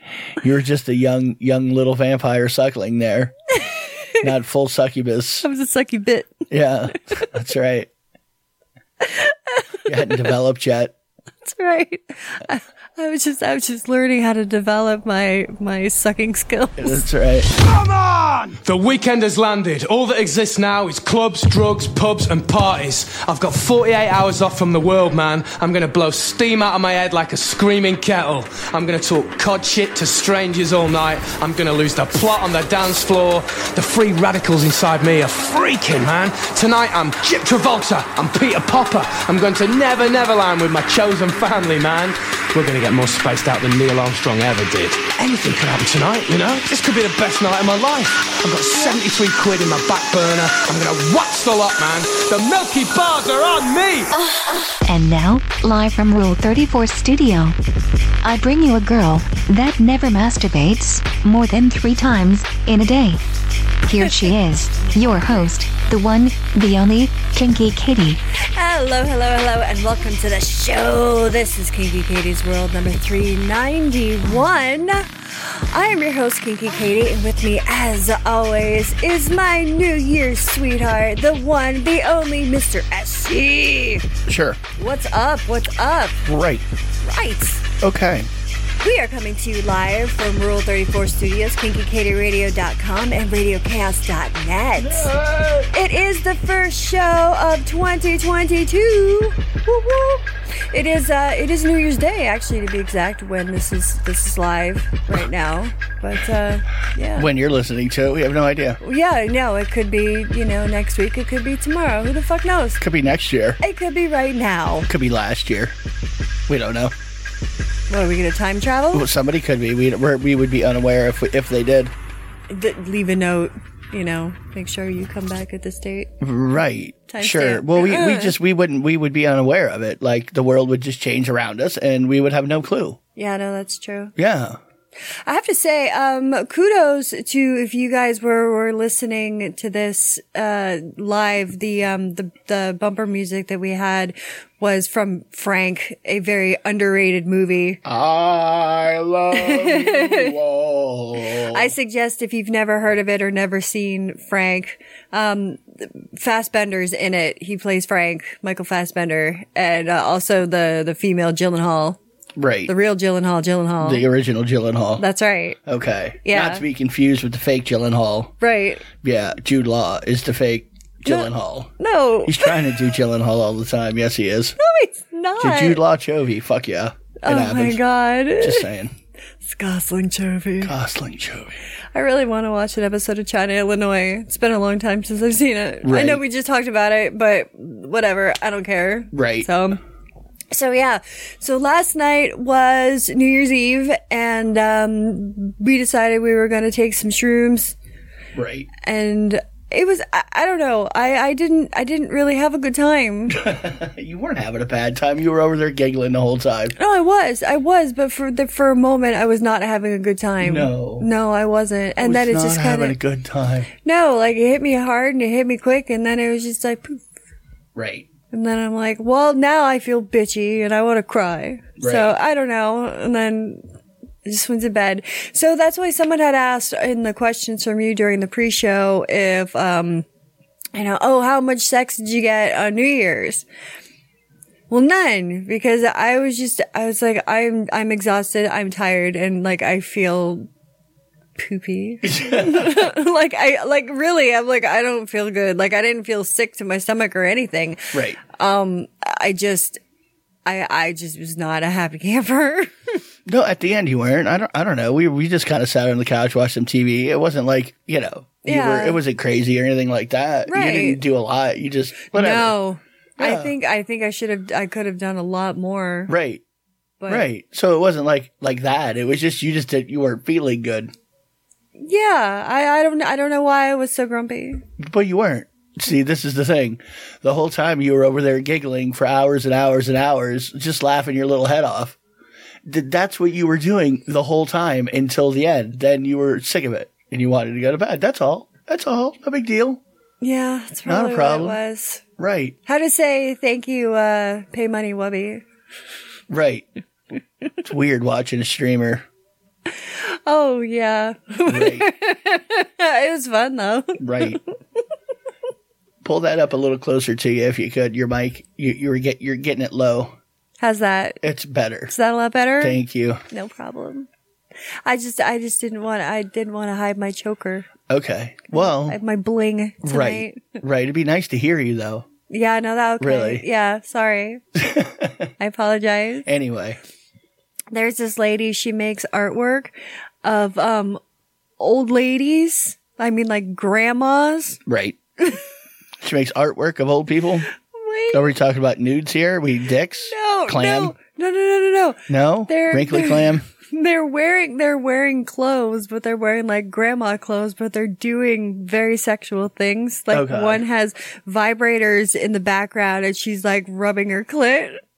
you were just a young, young little vampire suckling there, not full succubus. I was a sucky bit. Yeah, that's right. You hadn't developed yet. That's right. I, I was just I was just learning how to develop my my sucking skills. That's right. Come on! The weekend has landed. All that exists now is clubs, drugs, pubs, and parties. I've got 48 hours off from the world, man. I'm gonna blow steam out of my head like a screaming kettle. I'm gonna talk cod shit to strangers all night. I'm gonna lose the plot on the dance floor. The free radicals inside me are freaking, man. Tonight I'm Chip Travolta. I'm Peter Popper. I'm going to Never Neverland with my chosen family, man. We're gonna get more spaced out than Neil Armstrong ever did. Anything could happen tonight, you know? This could be the best night of my life. I've got 73 quid in my back burner. I'm gonna watch the lot, man. The Milky Bars are on me! And now, live from Rule 34 Studio, I bring you a girl that never masturbates more than three times in a day. Here she is, your host, the one, the only, Kinky Kitty. Hello, hello, hello, and welcome to the show. This is Kinky Katie's World number 391. I am your host, Kinky Katie, and with me, as always, is my New Year's sweetheart, the one, the only Mr. SC. Sure. What's up? What's up? Right. Right. Okay. We are coming to you live from Rural 34 Studios, KinkyKatieRadio.com, and RadioChaos.net. It is the first show of 2022. Woo woo. It is uh, it is New Year's Day, actually, to be exact. When this is this is live right now, but uh, yeah, When you're listening to it, we have no idea. yeah, no, it could be you know next week, it could be tomorrow. Who the fuck knows? Could be next year. It could be right now. Could be last year. We don't know. What are we gonna time travel? Well, somebody could be. We we're, we would be unaware if we, if they did. Th- leave a note. You know, make sure you come back at this date. Right. Timestamp. sure. Well, we, we Uh. just we wouldn't we would be unaware of it. Like the world would just change around us, and we would have no clue. Yeah, no, that's true. Yeah. I have to say, um, kudos to if you guys were, were listening to this uh, live. The um, the the bumper music that we had was from Frank, a very underrated movie. Oh. I love you all. I suggest if you've never heard of it or never seen Frank, um, Fassbender's in it. He plays Frank, Michael Fassbender, and uh, also the the female Gyllenhaal, Right. the The, real Gyllenhaal, Gyllenhaal. original Gyllenhaal. That's right, okay. Yeah. Not to be confused with the fake Gyllenhaal. right? Yeah. Jude Law is the fake Gyllenhaal. No, He's trying to do Gyllenhaal all the time. Yes, he is. no, it's not. To Jude Law Chovy. Fuck yeah. It Oh happens. my god. Just saying. It's Gosling Trophy. Gosling Chovy. I really want to watch an episode of China, Illinois. It's been a long time since I've seen it. I Right. know we just talked about it, but whatever. I don't care. Right. So, so yeah. So last night was New Year's Eve and, um, we decided we were going to take some shrooms Right. and it was, I, I don't know. I, I didn't, I didn't really have a good time. You weren't having a bad time. You were over there giggling the whole time. No, I was, I was, but for the, for a moment, I was not having a good time. No. no, I wasn't. And then it not just kind having of a good time. No, like it hit me hard and it hit me quick, and then it was just like poof. Right. And then I'm like, well, now I feel bitchy and I want to cry. So Right. I don't know. And then I just went to bed. So that's why someone had asked in the questions from you during the pre-show if, um, you know, oh, how much sex did you get on New Year's? Well, none, because I was just, I was like, I'm, I'm exhausted, I'm tired, and like I feel poopy. like I, like really, I'm like I don't feel good. Like I didn't feel sick to my stomach or anything. Right. I just, I, I just was not a happy camper. No, at the end you weren't. I don't. I don't know. We we just kind of sat on the couch, watched some TV. It wasn't like you know. You Yeah. were, it wasn't crazy or anything like that. You Right. didn't do a lot. You just whatever. No, I Yeah. think, I think I should have, I could have done a lot more. Right. But Right. So it wasn't like like that. It was just you just did, you weren't feeling good, Yeah, I, I don't, I don't know why I was so grumpy. but you weren't. See, this is the thing. The whole time you were over there giggling for hours and hours and hours, just laughing your little head off. Th- that's what you were doing the whole time until the end. Then you were sick of it and you wanted to go to bed. That's all. That's all. No big deal. Yeah, that's Not a probably problem. what it was. Right. How to say thank you, uh, pay money, Wubby. Right. it's weird watching a streamer. Oh, yeah. Right. it was fun, though. right. Pull that up a little closer to you if you could. Your mic, you, you were get, you're getting it low. How's that? It's better. Is that a lot better? Thank you. No problem. I just, I just didn't want, I didn't want to hide my choker, Okay. Well, I have my bling tonight. right, right. It'd be nice to hear you though. Yeah, no, that okay. Really? Yeah, sorry. I apologize. Anyway, There's this lady. She makes artwork of um old ladies. I mean, like grandmas. right. she makes artwork of old people. Wait, Are we talking about nudes here? we dicks? no, clam? no, no, no, no, no, No? They're- Wrinkly they're- clam? no. They're wearing they're wearing clothes, but they're wearing like grandma clothes, but they're doing very sexual things. Like Okay. one has vibrators in the background, and she's like rubbing her clit.